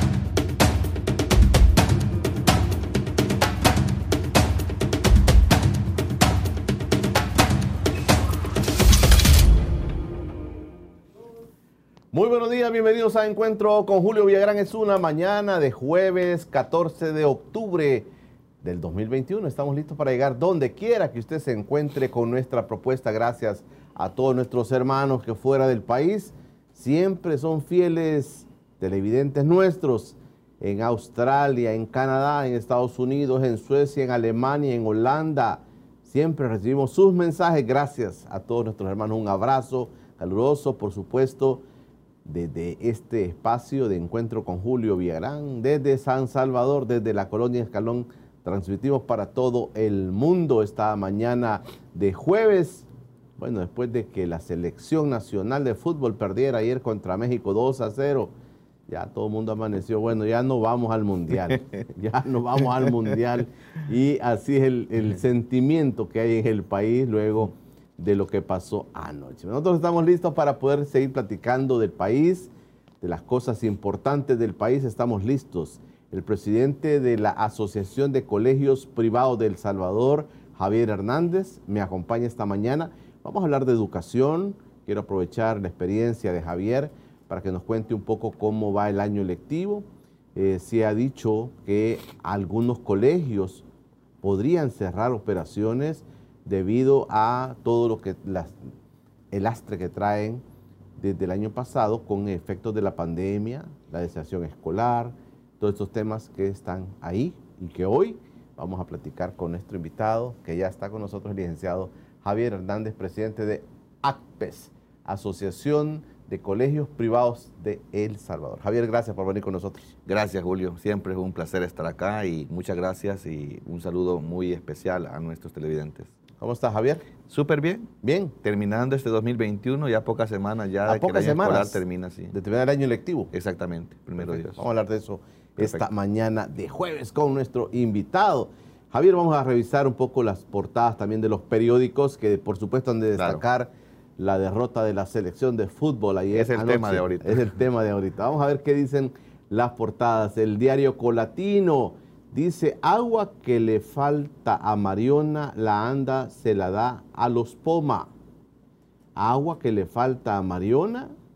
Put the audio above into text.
Bienvenidos a Encuentro con Julio Villagrán. Es una mañana de jueves 14 de octubre del 2021. Estamos listos para llegar donde quiera que usted se encuentre con nuestra propuesta. Gracias a todos nuestros hermanos que fuera del país siempre son fieles televidentes nuestros en Australia, en Canadá, en Estados Unidos, en Suecia, en Alemania, en Holanda. Siempre recibimos sus mensajes. Gracias a todos nuestros hermanos. Un abrazo caluroso, por supuesto desde este espacio de encuentro con Julio Villagrán, desde San Salvador, desde la colonia Escalón, transmitimos para todo el mundo esta mañana de jueves. Bueno, después de que la selección nacional de fútbol perdiera ayer contra México 2 a 0, ya todo el mundo amaneció, bueno, ya no vamos al mundial, ya no vamos al mundial. Y así es el, el sentimiento que hay en el país luego de lo que pasó anoche. Nosotros estamos listos para poder seguir platicando del país, de las cosas importantes del país, estamos listos. El presidente de la Asociación de Colegios Privados de El Salvador, Javier Hernández, me acompaña esta mañana. Vamos a hablar de educación. Quiero aprovechar la experiencia de Javier para que nos cuente un poco cómo va el año lectivo. Eh, se ha dicho que algunos colegios podrían cerrar operaciones debido a todo lo que el lastre que traen desde el año pasado con efectos de la pandemia, la deserción escolar, todos estos temas que están ahí y que hoy vamos a platicar con nuestro invitado, que ya está con nosotros, el licenciado Javier Hernández, presidente de ACPES, Asociación de Colegios Privados de El Salvador. Javier, gracias por venir con nosotros. Gracias, Julio. Siempre es un placer estar acá y muchas gracias y un saludo muy especial a nuestros televidentes. ¿Cómo estás, Javier? Súper bien. Bien. Terminando este 2021, ya pocas semanas ya A de que el pocas año semanas termina, sí. de terminar el año lectivo. Exactamente, primero Perfecto. Dios. Vamos a hablar de eso esta mañana de jueves con nuestro invitado. Javier, vamos a revisar un poco las portadas también de los periódicos que por supuesto han de Claro. destacar la derrota de la selección de fútbol ayer. Es el anoche. tema de ahorita. Es el tema de ahorita. Vamos a ver qué dicen las portadas. El diario Colatino dice, agua que le falta a Mariona, la anda se la da a los Poma. Agua que le falta a Mariona,